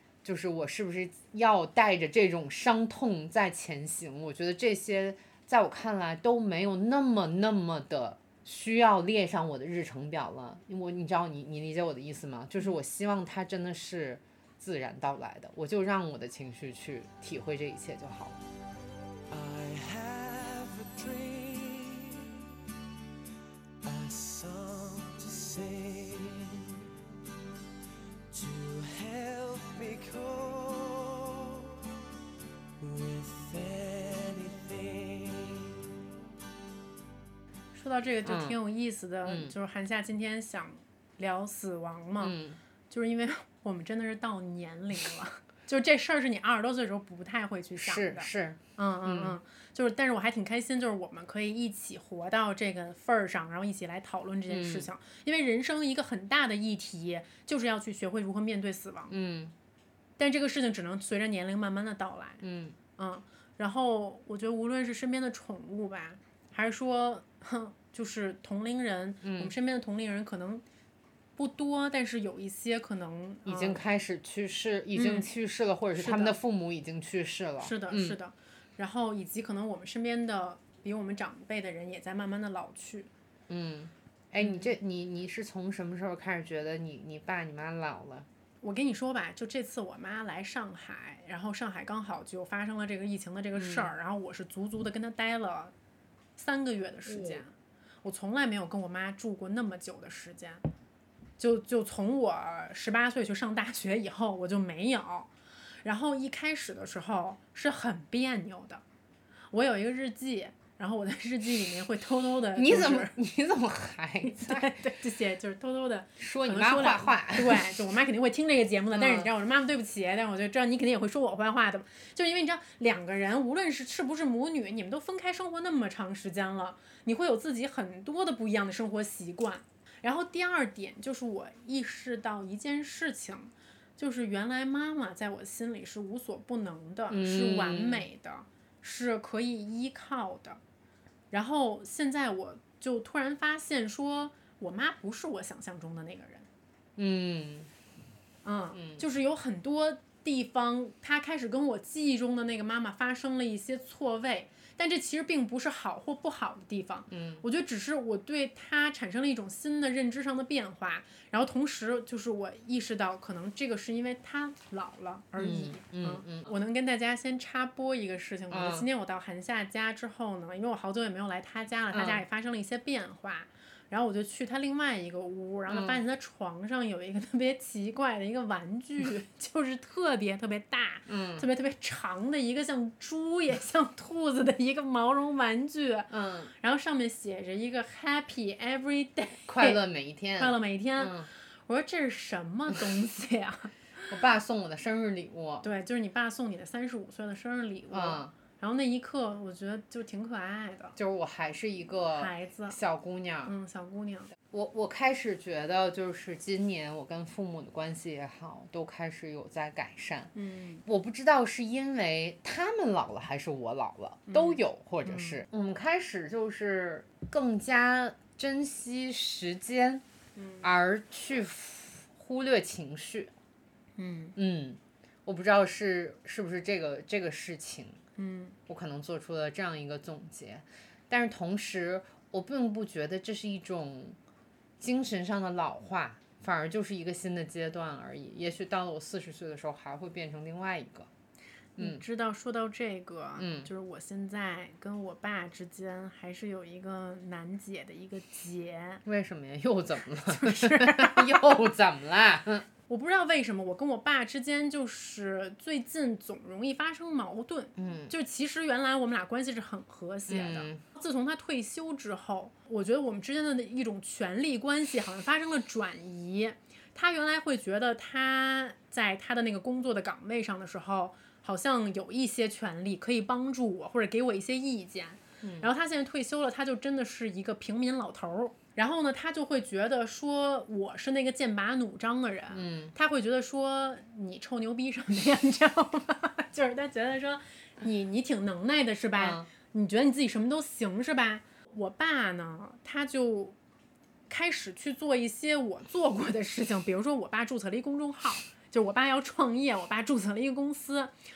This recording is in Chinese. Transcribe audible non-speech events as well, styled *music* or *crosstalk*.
就是我是不是要带着这种伤痛在前行？我觉得这些在我看来都没有那么那么的需要列上我的日程表了。我你知道你你理解我的意思吗？就是我希望它真的是自然到来的，我就让我的情绪去体会这一切就好了。 I have a dream, a song to sing to help me cope with anything. 说到这个就嗯挺有意思的，嗯就是韩夏今天想聊死亡嘛，嗯，就是因为我们真的是到年龄了， *laughs* 就是这事儿是你二十多岁的时候不太会去想是的，是，嗯嗯嗯，就是，但是我还挺开心，就是我们可以一起活到这个份儿上，然后一起来讨论这件嗯事情。因为人生一个很大的议题，就是要去学会如何面对死亡，嗯但这个事情只能随着年龄慢慢的到来。嗯嗯，然后我觉得无论是身边的宠物吧，还是说，哼，就是同龄人，我嗯们身边的同龄人可能不多，但是有一些可能已经嗯开始去世，已经嗯去世了，或者是是他们的的父母已经去世了。是的，嗯是的。然后以及可能我们身边的比我们长辈的人也在慢慢的老去。嗯，哎，你这你你是从什么时候开始觉得你你爸你妈老了？我跟你说吧，就这次我妈来上海，然后上海刚好就发生了这个疫情的这个事嗯儿，然后我是足足的跟她待了三个月的时间，哦我从来没有跟我妈住过那么久的时间，就就从我十八岁去上大学以后我就没有，然后一开始的时候是很别扭的，我有一个日记，然后我在日记里面会偷偷的、你怎么你怎么 *laughs* 还呃对在 *laughs* 对这些就是偷偷的说你可能妈说坏两话？句 *laughs* 对，就我妈肯定会听这个节目的。但是你嗯知道，我说妈妈对不起，但是我就知道你肯定也会说我坏话的。就因为你知道，两个人无论是是不是母女，你们都分开生活那么长时间了，你会有自己很多的不一样的生活习惯。然后第二点就是我意识到一件事情，就是原来妈妈在我心里是无所不能的，是完嗯美的，是可以依靠的。然后现在我就突然发现说，我妈不是我想象中的那个人。嗯嗯，就是有很多地方，她开始跟我记忆中的那个妈妈发生了一些错位，但这其实并不是好或不好的地方。嗯我觉得只是我对它产生了一种新的认知上的变化，然后同时就是我意识到，可能这个是因为它老了而已。嗯嗯嗯我能跟大家先插播一个事情吗？嗯今天我到韩夏家之后呢，因为我好久也没有来他家了，他家嗯也发生了一些变化。然后我就去他另外一个屋，然后他发嗯现他床上有一个特别奇怪的一个玩 *laughs* 具，就是特别特别大，嗯特别特别长的一个像猪也像兔子的一个毛绒玩具。嗯，然后上面写着一个 Happy Every *laughs* Day，快乐每一天，快乐每一天。嗯，我说这是什么东 *laughs* 西啊？我爸送我的生日礼物，对，就是你爸送你的三十五岁的生日礼物。哦嗯，然后那一刻，我觉得就挺可爱的，就是我还是一个孩子，小姑娘，嗯，小姑娘，我我开始觉得就是今年我跟父母的关系也好，都开始有在改善。嗯我不知道是因为他们老了还是我老了，都嗯有，或者是我们开始就是更加珍惜时间，嗯而去忽略情绪。嗯嗯，我不知道是是不是这个这个事情，嗯我可能做出了这样一个总结，但是同时我并不觉得这是一种精神上的老化，反而就是一个新的阶段而已。也许到了我四十岁的时候，还会变成另外一个。你知道，说到这个，嗯就是我现在跟我爸之间还是有一个难解的一个结，为什么呀？ *laughs* 又怎么了？就是。 *laughs* 又怎么了？ *laughs* 我不知道为什么，我跟我爸之间就是最近总容易发生矛盾。嗯，就其实原来我们俩关系是很和谐的，嗯自从他退休之后，我觉得我们之间的一种权力关系好像发生了转移。他原来会觉得他在他的那个工作的岗位上的时候，好像有一些权利可以帮助我，或者给我一些意见。然后他现在退休了，他就真的是一个平民老头儿。然后呢，他就会觉得说我是那个剑拔弩张的人，嗯他会觉得说你臭牛逼什么呀，你知道吗？ *laughs* 就是他觉得说你你挺能耐的是嗯吧？你觉得你自己什么都行是吧？我爸呢，他就开始去做一些我做过的事情，比如说我爸注册了一公众号，就是我爸要创业，我爸注册了一个公司，